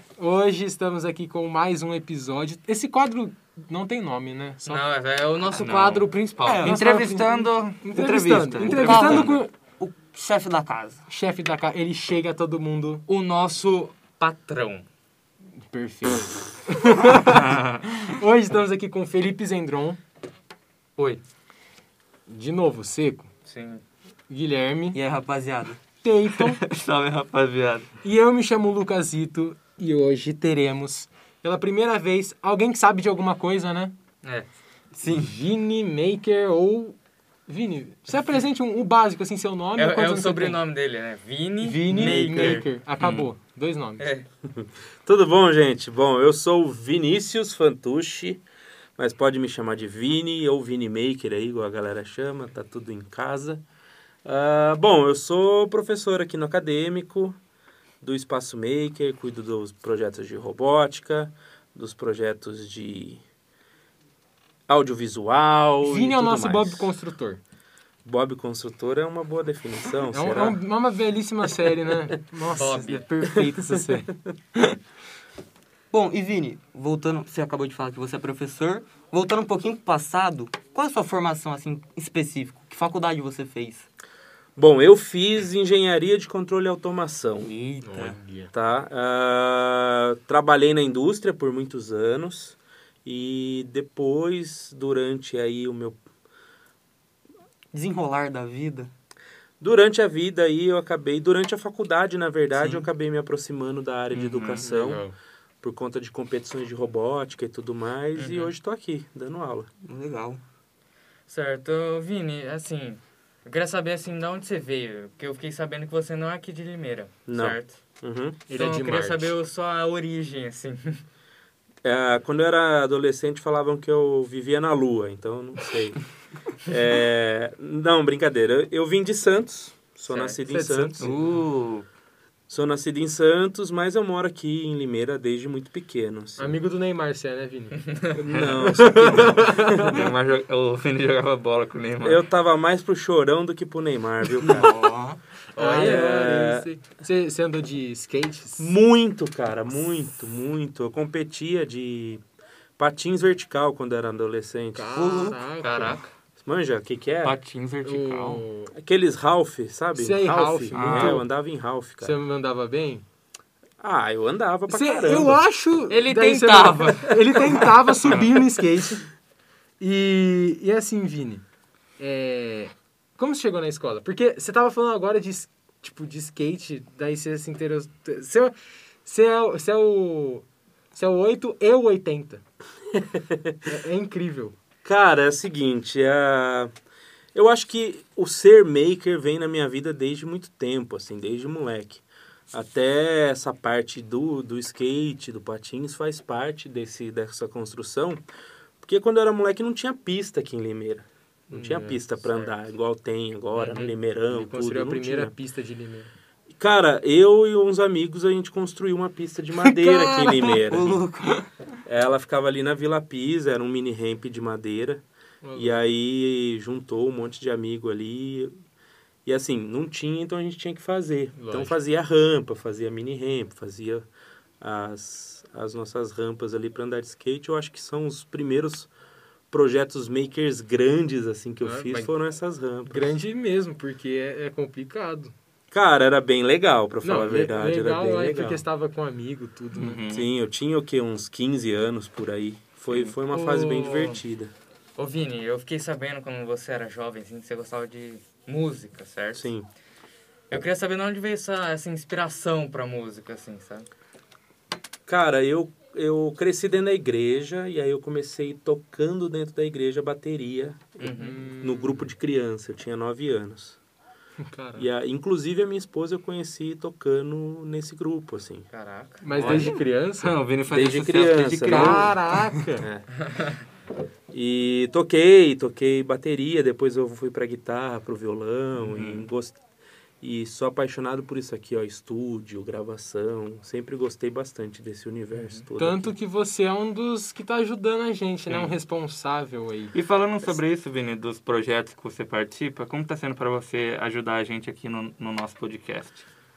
Hoje estamos aqui com mais um episódio. Esse quadro não tem nome, né? Só Não, é é o nosso Não. quadro principal. É, nós Entrevistando. entrevistando. Entrevista. Entrevistando com O chefe da casa. o chefe da casa. Ele chega a todo mundo. O nosso patrão. Perfeito. Hoje estamos aqui com Felipe Zendron, Oi. de novo, seco. Sim. Guilherme, E aí, rapaziada? Teiton. Salve, rapaziada. E eu me chamo Lucasito e hoje teremos, pela primeira vez, alguém que sabe de alguma coisa, né? É. Sim. Vini Maker ou. Vini, você apresente um, o básico, assim, seu nome. É, quantos é o anos você sobrenome dele, né? Vini, tem? Vini Maker. Maker. Acabou. Hum. Dois nomes. É. Tudo bom, gente? Bom, eu sou o Vinícius Fantucci, mas pode me chamar de Vini ou Vini Maker aí, igual a galera chama, tá tudo em casa. Ah, bom, eu sou professor aqui no Acadêmico, do Espaço Maker, cuido dos projetos de robótica, dos projetos de audiovisual. Vini e é o tudo nosso mais. Bob Construtor. Bob Consultor é uma boa definição, É, um- será? é um- é uma belíssima série, né? Nossa, Bob. é perfeita essa série. Bom, e Vini, voltando, você acabou de falar que você é professor. Voltando um pouquinho pro passado, qual é a sua formação, assim, específico? Que faculdade você fez? Bom, eu fiz Engenharia de Controle e Automação. Eita. Tá. Ah, trabalhei na indústria por muitos anos e depois, durante aí o meu Desenrolar da vida. durante a vida aí eu acabei durante a faculdade, na verdade, Sim. eu acabei me aproximando da área de educação Legal. por conta de competições de robótica e tudo mais e hoje estou aqui dando aula. Legal. Certo. Ô, Vini, assim, eu queria saber, assim, de onde você veio. Porque eu fiquei sabendo que você não é aqui de Limeira. Não. Certo? Uhum. Ele então é de eu queria Marte. saber a sua origem, assim. É, quando eu era adolescente falavam que eu vivia na Lua, então eu não sei. É, não, brincadeira. Eu, eu vim de Santos, sou Certo. nascido Você é em de Santos. Uh, Sou nascido em Santos, mas eu moro aqui em Limeira desde muito pequeno. assim. Amigo do Neymar, você é, Ah, né, Vini? Não, assim, só que Neymar jo- O Vini jogava bola com o Neymar. eu tava mais pro chorão do que pro Neymar, viu, cara? ó. Olha, você- Ah, Você você andou de skate? Muito, cara, muito, muito. Eu competia de patins vertical quando era adolescente. Caraca. Caraca, Manja, o que que é? patins vertical. O- Aqueles Ralph, sabe? Sei, Ralph, muito. Ah, eu andava em Ralph, Você cara. me mandava bem? Ah, eu andava pra Você- caramba. eu acho. Ele daí você- tentava. ele tentava subir no skate. E, e assim, Vini. é, como você chegou na escola? Porque você tava falando agora de, s- tipo, de skate, daí você se inteirou. Você, é- você, é, o- você é o. Você é o 8 e o 80. é, é incrível. Cara, é o seguinte, a... eu acho que o ser maker vem na minha vida desde muito tempo, assim, desde moleque. Até essa parte do, do skate, do patins, faz parte desse, dessa construção. Porque quando eu era moleque não tinha pista aqui em Limeira. Não tinha pista pra andar, igual tem agora, no Limeirão, Uhum, Ele tudo. construiu a não primeira tinha. pista de Limeira. Cara, eu e uns amigos, a gente construiu uma pista de madeira aqui em Limeira. Ô, louco. Ela ficava ali na Vila Pisa, era um mini ramp de madeira. Uhum. E aí juntou um monte de amigo ali. E assim, não tinha, então a gente tinha que fazer. Então Lógico. fazia rampa, fazia mini ramp, fazia as, as nossas rampas ali para andar de skate. Eu acho que são os primeiros projetos makers grandes assim que eu Ah, fiz mas- foram essas rampas. Grande mesmo, porque é- é complicado. Cara, era bem legal, para falar a le- verdade, legal era bem é legal. porque estava com amigo, tudo, né? Sim, eu tinha o que uns 15 anos por aí. Foi foi uma fase bem Oh. divertida. Ô, Vini, eu fiquei sabendo quando você era jovem, assim, que você gostava de música, certo? Sim. Eu queria saber de onde veio essa, essa inspiração pra música, assim, sabe? Cara, eu, eu cresci dentro da igreja e aí eu comecei tocando dentro da igreja bateria Uhum. no grupo de criança. Eu tinha nove anos. Hum, Cara. E a, inclusive a minha esposa eu conheci tocando nesse grupo, assim. Caraca. Mas desde criança? Não, o Vini fazia Desde sucesso desde criança, né? criança. Caraca! E toquei, toquei bateria, depois eu fui pra guitarra, pro violão e gost... E sou apaixonado por isso aqui, ó, estúdio, gravação. Sempre gostei bastante desse universo todo. Tanto que você é um dos que tá ajudando a gente, né? Um responsável aí. E falando sobre isso, Vini, dos projetos que você participa, como tá sendo pra você ajudar a gente aqui no, no nosso podcast?